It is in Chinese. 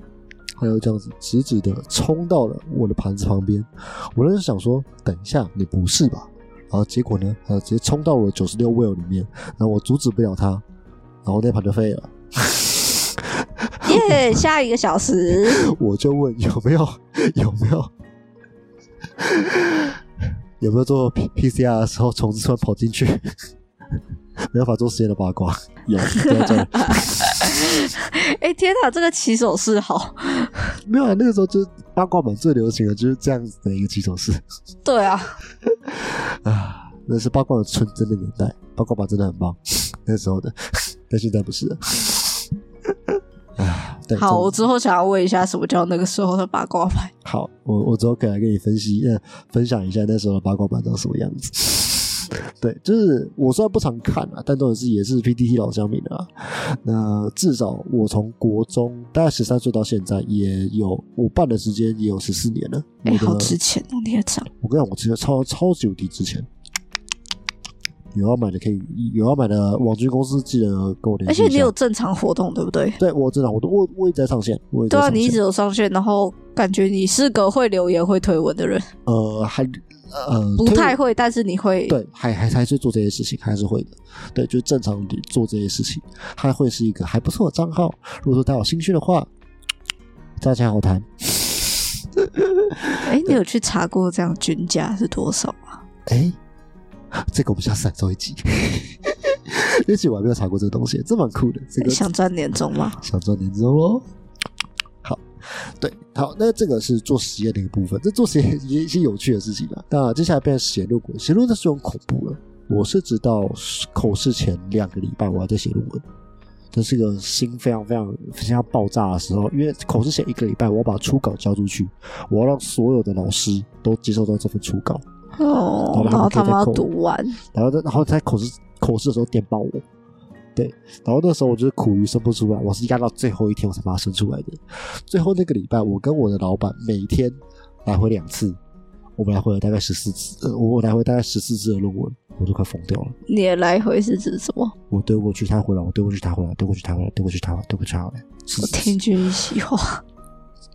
还有这样子直直的冲到了我的盘子旁边。我那时候想说，等一下，你不是吧？然后结果呢，它直接冲到了九十六 well 里面，然后我阻止不了它，然后那盘就废了。耶、下一个小时。我就问有没有 有没有有没有做 P P C R 的时候虫子突然跑进去， 没办法做实验的八卦，有不要这样 哎、天哪，这个起手式好。没有啊？那个时候就是八卦版最流行的就是这样子的一个起手式 对啊，啊，那是八卦的纯真的年代，八卦版真的很棒，那时候的，但现在不是了。啊，对，好，总我之后想要问一下，什么叫那个时候的八卦牌？好，我我之后可以来跟你分析，呃，分享一下那时候的八卦版长什么样子。对，就是我虽然不常看啊，但都是也是 PTT 老乡民的啊。那至少我从国中大概十三岁到现在，也有我办的时间也有十四年了。我哎、好的，值钱哦，你也讲。我跟你讲，我其实超超级无敌值钱。有要买的可以，有要买的网军公司记得跟我联而系一下。且你有正常活动，对不对？对我知道，我都我我一直在上线，我也在对啊，上线。你一直有上线，然后感觉你是个会留言、会推文的人，呃还呃不推太会，但是你会。对，还还还是做这些事情，还是会的。对，就正常地做这些事情，它会是一个还不错的账号。如果说大家有兴趣的话，大家好谈。哎、你有去查过这样均价是多少吗？哎、这个我们需要再做一集， 因为其实我还没有查过这个东西，这蛮酷的。这个想赚年终吗？想赚年终喽。好，对，好，那这个是做实验的一个部分，这做实验也一些有趣的事情啊。那接下来变成写论文，写论文是很恐怖了。我是直到口试前两个礼拜，我还在写论文。这是个心非常非常非常要爆炸的时候，因为口试前一个礼拜，我要把初稿交出去，我要让所有的老师都接受到这份初稿，哦，然然后后他他们们要要读读完，然后在然后在口试口试的时候电爆我，对，然后那时候我就是苦于生不出来，我是压到最后一天我才把它生出来的。最后那个礼拜，我跟我的老板每天来回两次，我们来回了大概十四次，呃我我来回大概十四次的论文，我都快疯掉了。你的来回是指什么？我丢过去，他回来；我丢过去，他回来；丢过去，他回来；丢过去，他回来；丢过去，他回来。我听君一席话，